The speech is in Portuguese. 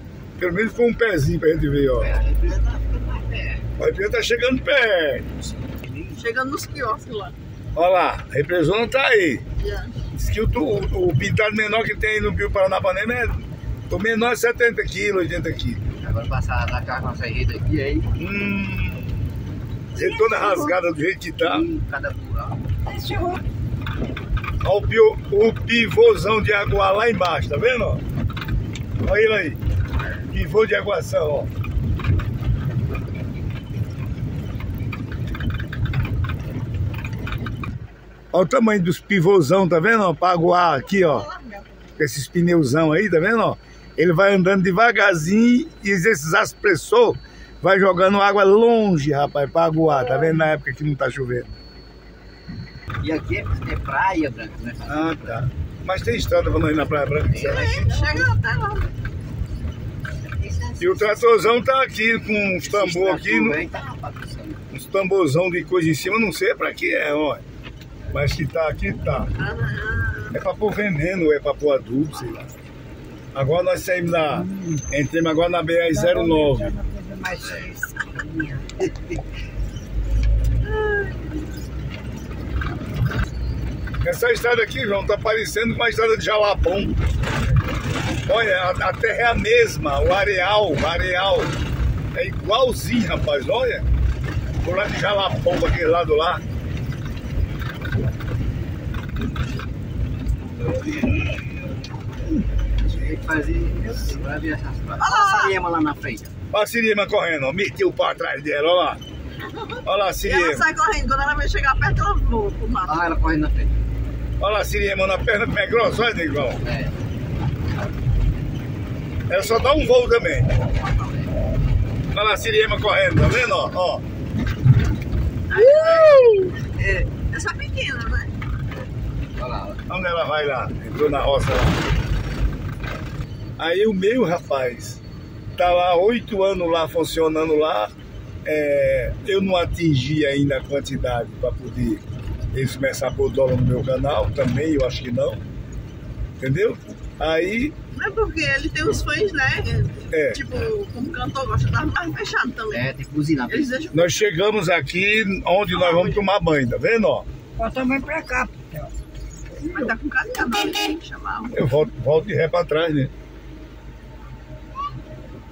Pelo menos com um pezinho pra gente ver, ó. É, a tá ficando mais perto. A represa tá chegando perto. Chegando nos quiosques lá. Olha lá, a represona tá aí. Já. Diz que o, o, o pintado menor que tem aí no Bio Paranapanema é. O menor é 70 quilos, 80 quilos. Agora passar da casa nossa rede aqui, aí, Hum. Ele toda rasgada do jeito que tá. em cada buraco. Olha o, pio, o pivôzão de água lá embaixo, tá vendo? ó? Olha ele aí. Pivô de aguação, ó. Olha o tamanho dos pivôzão, tá vendo? Pra aguar aqui, ó. Esses pneuzão aí, tá vendo? ó? Ele vai andando devagarzinho e esses aspressor vai jogando água longe, rapaz, pra aguar. Tá vendo? Na época que não tá chovendo. E aqui é, é praia branca, né? Ah, tá. Mas tem estrada nós ir na Praia Branca. Chega até lá. E o tratorzão tá aqui com uns tambor aqui, no- Aí tá uns tamborzão de coisa em cima, não sei pra que é, ó. Mas que tá aqui, tá. É pra pôr veneno, é pra pôr adubo, sei lá. Agora nós saímos da. Entramos agora na BR-09. Mais seis. Essa estrada aqui, João, tá parecendo uma estrada de Jalapão. Olha, a, a terra é a mesma, o areal, o areal. É igualzinho, rapaz, olha. Por lá de Jalapão, aquele lado lá. Que fazer. Vai ver essas praças. Passa a Lema lá na frente. Olha a Siriema correndo, ó. Meteu o pau atrás dela, olha lá. Olha lá a e ela Siriema. sai correndo. Quando ela vai chegar perto, ela voa pro mato. Ah, ela correndo na frente. Olha lá a Siriema na perna como é grossa, olha, negão. É. Ela só dá um voo também. Olha lá a Siriema correndo, tá vendo? Ó, ó. É, essa pequena, né? Olha lá, olha lá. Onde ela vai lá? Entrou na roça lá. Aí o meu rapaz tá lá oito anos lá funcionando lá. É, eu não atingi ainda a quantidade para poder eles começar a pôr dólar no meu canal, também eu acho que não. Entendeu? Aí, Não é porque ele tem os fãs, né? É. Tipo, como cantor gosta, tá mais fechado também. É, tem que. Eles deixam. nós chegamos aqui onde nós vamos tomar banho, tá vendo? Ó? Bota também pra cá. Mas tá com cadeado, né? Eu volto, volto de ré para trás, né?